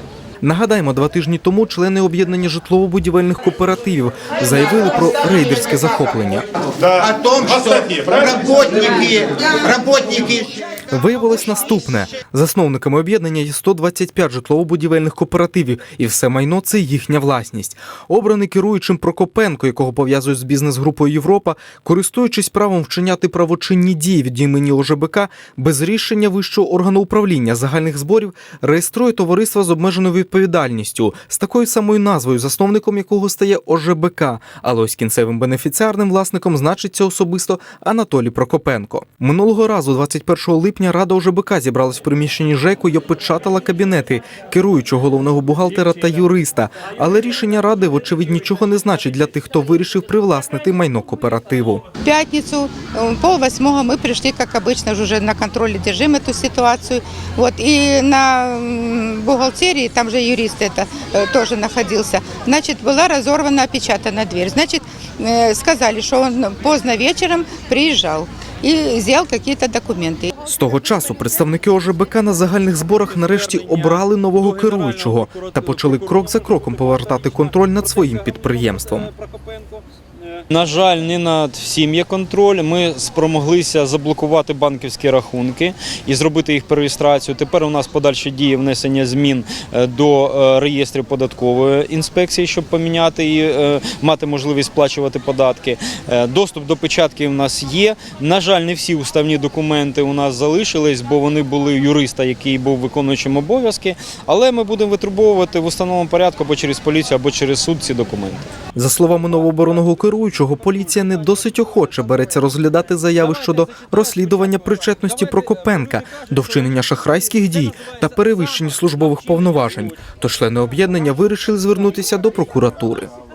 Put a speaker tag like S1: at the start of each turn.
S1: Нагадаємо, два тижні тому члени об'єднання житлово-будівельних кооперативів заявили про рейдерське захоплення.
S2: о том,
S1: Виявилось наступне: засновниками об'єднання є 125 житлово-будівельних кооперативів, і все майно це їхня власність. Обраний керуючим Прокопенко, якого пов'язують з бізнес-групою Європа, користуючись правом вчиняти правочинні дії від імені ОЖБК, без рішення вищого органу управління загальних зборів реєструє товариство з обмеженою відповідальністю з такою самою назвою, засновником якого стає ОЖБК, але ось кінцевим бенефіціарним власником значиться особисто Анатолій Прокопенко. Минулого разу, 21 липня, рада ОЖБК зібралась в приміщенні ЖЕКу й опечатала кабінети керуючого головного бухгалтера та юриста. Але рішення ради, вочевидь, нічого не значить для тих, хто вирішив привласнити майно кооперативу.
S3: П'ятницю е, по восьмого ми прийшли, як обично, вже на контролі держимо ту ситуацію. От і на бухгалтерии, там же юрист это э, тоже находился, значит, была разорвана, опечатана дверь. Значит, э, сказали, что он поздно вечером приезжал. І взяв якісь документи
S1: з того часу. Представники ОЖБК на загальних зборах нарешті обрали нового керуючого та почали крок за кроком повертати контроль над своїм підприємством.
S4: На жаль, не над всім є контроль. Ми спромоглися заблокувати банківські рахунки і зробити їх перереєстрацію. Тепер у нас подальші дії внесення змін е, до е, реєстрів податкової інспекції, щоб поміняти і е, мати можливість сплачувати податки. Доступ до печатки у нас є. На жаль, не всі уставні документи у нас залишились, бо вони були юриста, який був виконуючим обов'язки. Але ми будемо витребовувати в установленому порядку або через поліцію, або через суд ці документи.
S1: За словами новообраного керуючого, поліція не досить охоче береться розглядати заяви щодо розслідування причетності Прокопенка до вчинення шахрайських дій та перевищення службових повноважень. То члени об'єднання вирішили звернутися до прокуратури.